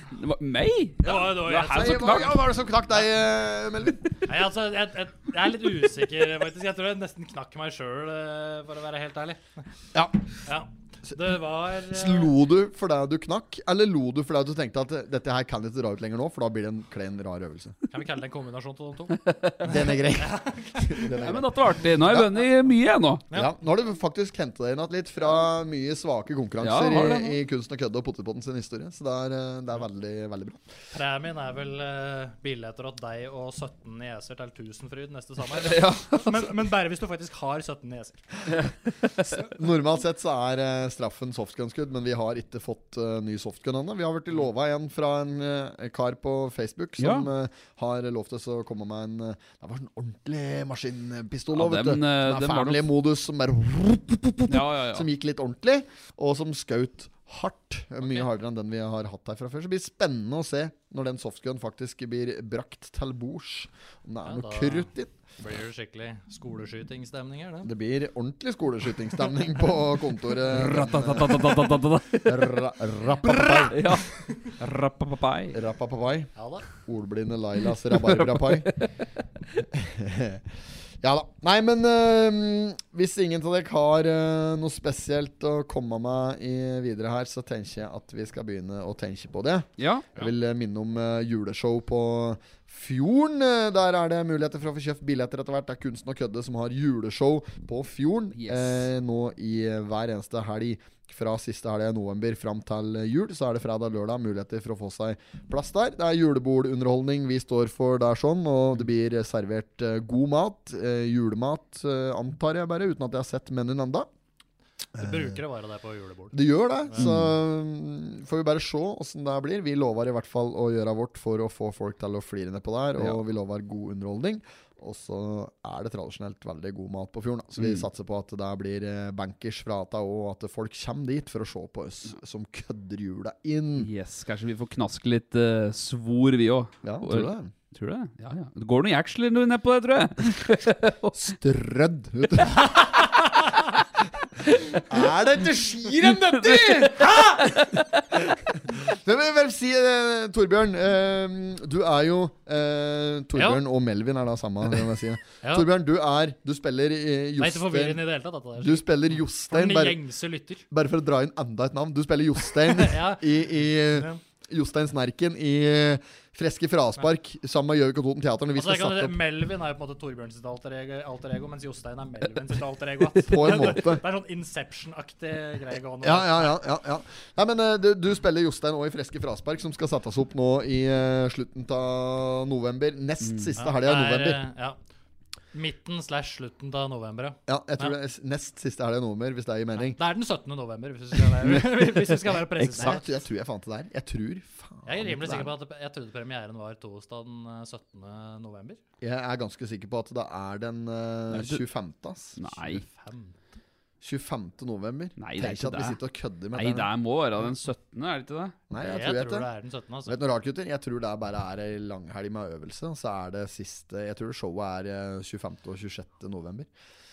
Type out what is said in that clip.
Det var meg? Det var, det var, her jeg, som Nei, hva, ja, hva var det som knakk deg, eh, Melvin? Nei, altså, jeg, jeg, jeg er litt usikker, faktisk. Jeg tror jeg nesten knakk meg sjøl, for å være helt ærlig. Ja. Ja. Det var eh, Lo du fordi du knakk, eller lo du fordi du tenkte at dette her kan jeg ikke dra ut lenger nå, for da blir det en klein, rar øvelse? Kan vi kalle det en kombinasjon av de to? Den er grei. Den Nei, er grei. men dette var artig. Nå har jeg vunnet mye, jeg nå. Ja, nå har du faktisk henta deg inn igjen litt fra mye svake Ja, konkurranser har det. i, i Kunsten og kødde og Pottipotten sin historie, så det er, eh, det er veldig, veldig bra. Premien er vel uh, billetter åt deg og 17 nieser til Tusenfryd neste sommer. Ja. Men, men bare hvis du faktisk har 17 nieser. Normalt sett så er eh, straffen softgunskudd, men vi har ikke fått eh, ny softgun ennå. Vi har blitt lova en fra en eh, kar på Facebook som eh, har lovt oss å komme med en eh, Det var en ordentlig maskinpistol. Ja, vet du. dem, eh, Som er dem var family nok- modus som bare Ja, ja, ja. Som gikk litt ordentlig, og som skjøt hardt. Mye hardere enn den vi har hatt her fra før. Så det blir spennende å se når den softgun faktisk blir brakt til bords. Om Ja, det er da- noe krutt i den. Blir det skikkelig skoleskytingsstemning her, det? Det blir ordentlig skoleskytingsstemning på kontoret. Ratatatatatatatata. Ra- Rappapapai. Ja. Rappapapai. Rappapapai. Ja da. Ordblinde Lailas rabarbrapai. ja da. Nei, men øhm, hvis ingen av dere har øh, noe spesielt å komme med i videre her, så tenker jeg at vi skal begynne å tenke på det. Ja. Jeg vil eh, minne om eh, juleshow på Fjorden. Eh, Der er det muligheter for å få kjøpt billetter etter hvert. Det er Kunsten og kødde som har juleshow på Fjorden Yes. eh, nå i eh, hver eneste helg. Fra siste helg i november fram til eh, jul, så er det fredag og lørdag muligheter for å få seg plass der. Det er julebordunderholdning vi står for der, sånn, og det blir eh, servert eh, god mat. eh, Julemat, eh, antar jeg bare, uten at jeg har sett menyen ennå. Det bruker å være det på julebord. Det gjør det, så mm, får vi bare se åssen det her blir. Vi lover i hvert fall å gjøre vårt for å få folk til å flire nedpå der, og Ja. vi lover god underholdning. Og så er det tradisjonelt veldig god mat på fjorden. da. Så vi Mm. satser på at det der blir eh, bankers fra ATA, og at folk kommer dit for å se på oss som kødder jula inn. Yes, kanskje vi får knaske litt eh, svor, vi òg. Ja, tror du det? Tror du det? Ja, ja. Det går noen jacksler nedpå det, tror jeg. Strødd! vet du. er det ikke skirenn, dette?! Hæ?! Men, men, vel, si, eh, Torbjørn, eh, du er jo eh, Torbjørn og Melvin er da samme. det må jeg Si. Ja. Torbjørn, du er Du spiller eh, Det er ikke Jostein. forvirrende i det hele tatt, dette Du der. spiller For Jostein, den bare, gjengse lytter. bare for å dra inn enda et navn. Du spiller Jostein Ja. i, i Jostein Snerken i eh, Freske fraspark sammen med Gjøvik og Toten Teateren. Vi Altså, skal jeg kan, sette opp Melvin er jo på en måte Torbjørn sitt alter ego, alter ego mens Jostein er Melvin sitt alter ego. ass. på en Det måte. er sånn Inception-aktig greie gående. Ja, ja, ja. ja, ja. Nei, men eh, du, du spiller Jostein òg i Freske Fraspark, som skal settes opp nå i eh, slutten av november. Nest siste helga i Mm. det er, november. eh, ja. Midten slash slutten av november, ja. Ja, jeg tror det er, nest siste er det nummer, hvis det gir mening. Det er den 17. november, hvis vi skal være, hvis vi skal være presise. Nei, jeg, tror- jeg tror jeg fant det der. Jeg tror faen Jeg er rimelig det er- sikker på at det- jeg trodde premieren var torsdag den eh, 17. november. Jeg er ganske sikker på at det er den eh, Nei, du- 25. ass. Nei, Fem. 25. november. Nei, det er Tenk ikke at vi det. sitter og kødder med Nei det. det må være den 17., er det ikke det? Nei, jeg, Jeg, tror jeg tror det det. er den 17. altså. Vet du noe rart, gutter? Jeg tror det er bare er ei langhelg med øvelse. og Så er det siste Jeg tror showet er eh, 25. og 26. november.